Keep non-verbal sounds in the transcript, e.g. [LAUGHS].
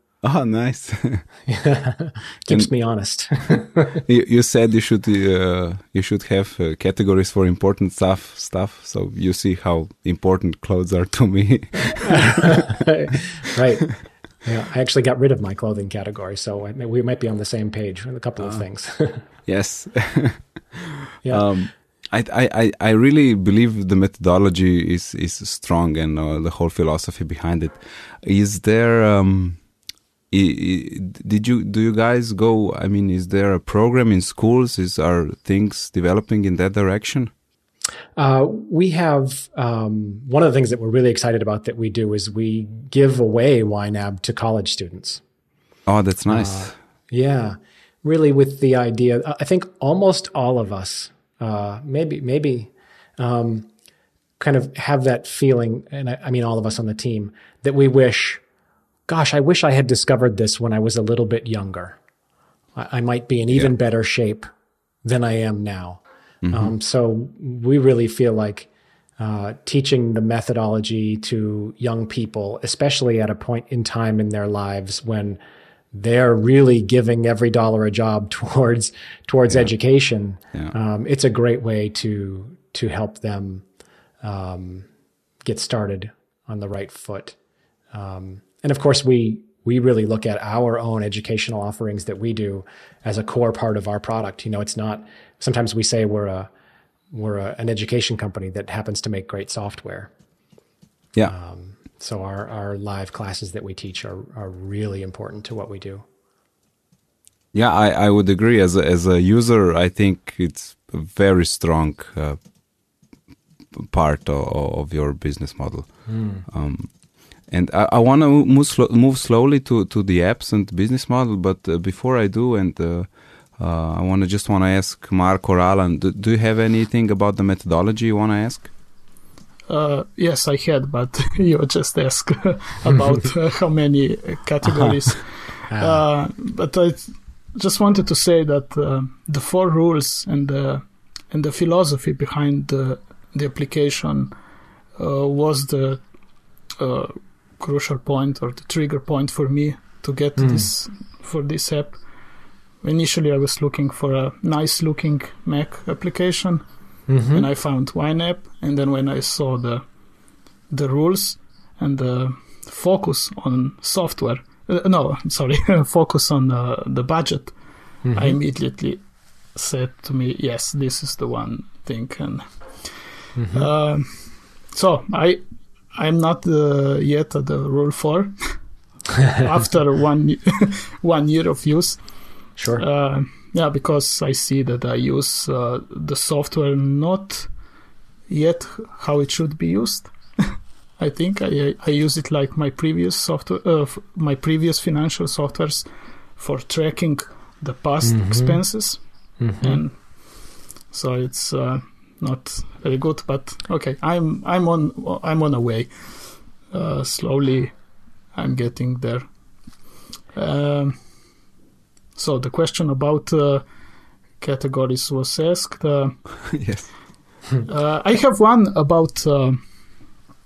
Oh, nice. [LAUGHS] keeps me honest. you, you said you should uh, you should have uh, categories for important stuff stuff. So you see how important clothes are to me. right. Yeah, I actually got rid of my clothing category, so I, we might be on the same page with a couple of things. [LAUGHS] yes. yeah. [LAUGHS] um, I, I, I really believe the methodology is, is strong and uh, the whole philosophy behind it. Is there, um, i- i- did you, do you guys go, I mean, is there a program in schools? Is, are things developing in that direction? Uh, we have um, one of the things that we're really excited about that we do is we give away YNAB to college students. Oh, that's nice. Yeah, really with the idea. I think almost all of us, uh, maybe maybe, um, kind of have that feeling, and I, I mean all of us on the team that we wish, gosh, I wish I had discovered this when I was a little bit younger. I, I might be in even better shape than I am now. Um, so we really feel like uh, teaching the methodology to young people, especially at a point in time in their lives when they're really giving every dollar a job [LAUGHS] towards towards education. Yeah. Um, it's a great way to to help them um, get started on the right foot. Um, and of course, we we really look at our own educational offerings that we do as a core part of our product. You know, it's not. Sometimes we say we're a we're a, an education company that happens to make great software. yeah. So our our live classes that we teach are are really important to what we do. Yeah, I, I would agree. As a, as a user, I think it's a very strong uh, part of, of your business model. Um, And I, I want to move, move slowly to, to the apps and business model, but uh, before I do, and uh, I want to just want to ask Mark or Alan, do, do you have anything about the methodology you want to ask? Uh, yes, I had, but [LAUGHS] you just asked [LAUGHS] about [LAUGHS] uh, how many categories. Uh, but I just wanted to say that uh, the four rules and the and the philosophy behind the the application uh, was the uh, crucial point or the trigger point for me to get Mm. this for this app. Initially, I was looking for a nice looking Mac application Mhm. and I found YNAB. And then when I saw the the rules and the focus on software, uh, no, [LAUGHS] sorry, [LAUGHS] focus on uh, the budget, Mhm. I immediately said to me, yes, this is the one thing. And Mhm. um, so I I'm not uh, yet at the rule four [LAUGHS] after one one year of use. Sure. Uh, yeah, because I see that I use uh, the software not yet how it should be used. [LAUGHS] I think I I use it like my previous software, uh, my previous financial softwares for tracking the past Mhm. expenses, Mhm. and so it's uh, not very good. But okay, I'm I'm on I'm on a way. Uh, slowly, I'm getting there. Um, so the question about uh, categories was asked. Uh, [LAUGHS] yes. [LAUGHS] uh, I have one about uh,